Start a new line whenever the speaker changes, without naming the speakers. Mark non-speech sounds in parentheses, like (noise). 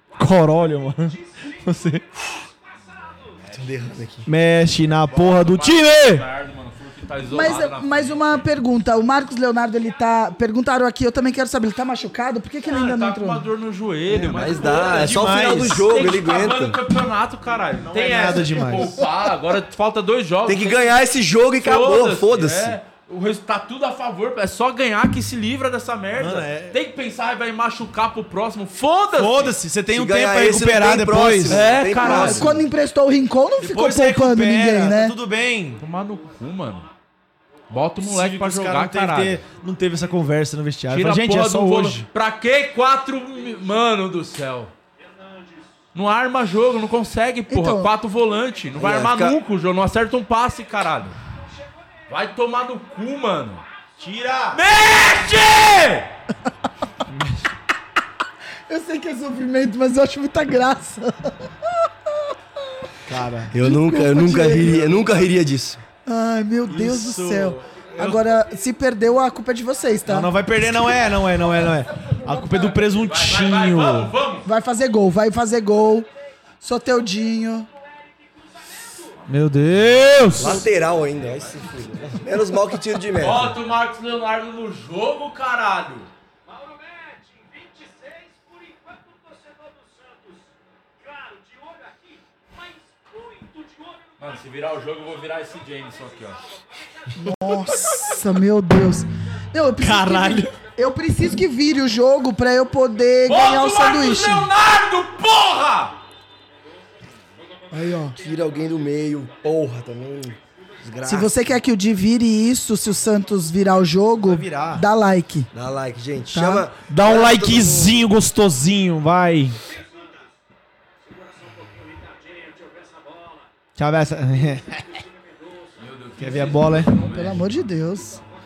Corolho, mano. Você
Tô derrando aqui.
mexe na porra do time!
Leonardo, mano, o Furk tá isolado
Mas,
na
mas uma pergunta. O Marcos Leonardo, ele tá... Perguntaram aqui, eu também quero saber. Ele tá machucado? Por que, que
Ah,
ele ainda
Cara,
não
tá com
entrou?
uma dor no joelho,
Mas dá, é só o
demais.
final do
Tem
jogo,
que
ele
acabar no
aguenta.
campeonato, caralho. Não tem
é nada
essa de
demais.
poupar, agora falta dois jogos.
Tem que ganhar esse jogo e acabou, foda-se.
é. O resultado tá tudo a favor, é só ganhar que se livra dessa merda.
Mano, é-
Tem que pensar e vai machucar pro próximo. Foda-se!
Foda-se, você tem
Se
um tempo
ganhar
pra
esse, não
recuperar
tem
depois.
próximo,
É,
não tem
caralho.
próximo.
Quando emprestou o Rincon, não ficou
depois você
poupando
recupera,
ninguém,
tá
né?
tudo bem.
Tomar no cu, mano. Bota o
Sim,
moleque pra
os caras
jogar,
não teve
caralho.
ter- não teve essa conversa no vestiário.
Tira
Fala,
a
gente,
porra
é só
do vôlei.
hoje.
Pra que quatro... mi- Mano do céu. Não arma jogo, não consegue, porra.
Então-
quatro volante. Não vai
Aí, ó,
armar
fica-
nunca o jogo. Não acerta um passe, caralho. Vai tomar no cu, mano. Tira! Mexe!
Eu sei que é sofrimento, mas eu acho muita graça.
Cara,
Eu nunca, eu nunca riria, eu nunca riria disso.
Ai, meu Deus
Isso.
do céu. Agora, se perdeu, a culpa é de vocês, tá?
não, não vai perder, não é, não é, não é, não é. A culpa é do
Vai, vai,
presuntinho.
vamos, vamos.
Vai fazer gol, vai fazer gol. Soteudinho.
Meu Deus!
Lateral ainda, vai se fuder. Menos mal que tiro de meta.
Bota o Marcos Leonardo no jogo, caralho. Mano, se virar o jogo, eu vou virar esse Jameson aqui, ó.
Nossa, meu Deus. Não, eu preciso
Caralho.
que- eu preciso que vire o jogo pra eu poder
Bota
ganhar o
o Marcos
sanduíche.
Leonardo, porra!
Aí, ó.
Tira alguém do meio, porra, também.
Se você quer que o Di vire isso, se o Santos virar o jogo,
virar.
dá like.
Dá like, gente.
Tá.
Chama.
Dá um
chama
likezinho gostosinho, vai. Tchau, Bessa. (laughs) Quer ver a bola, hein?
Pelo amor de Deus.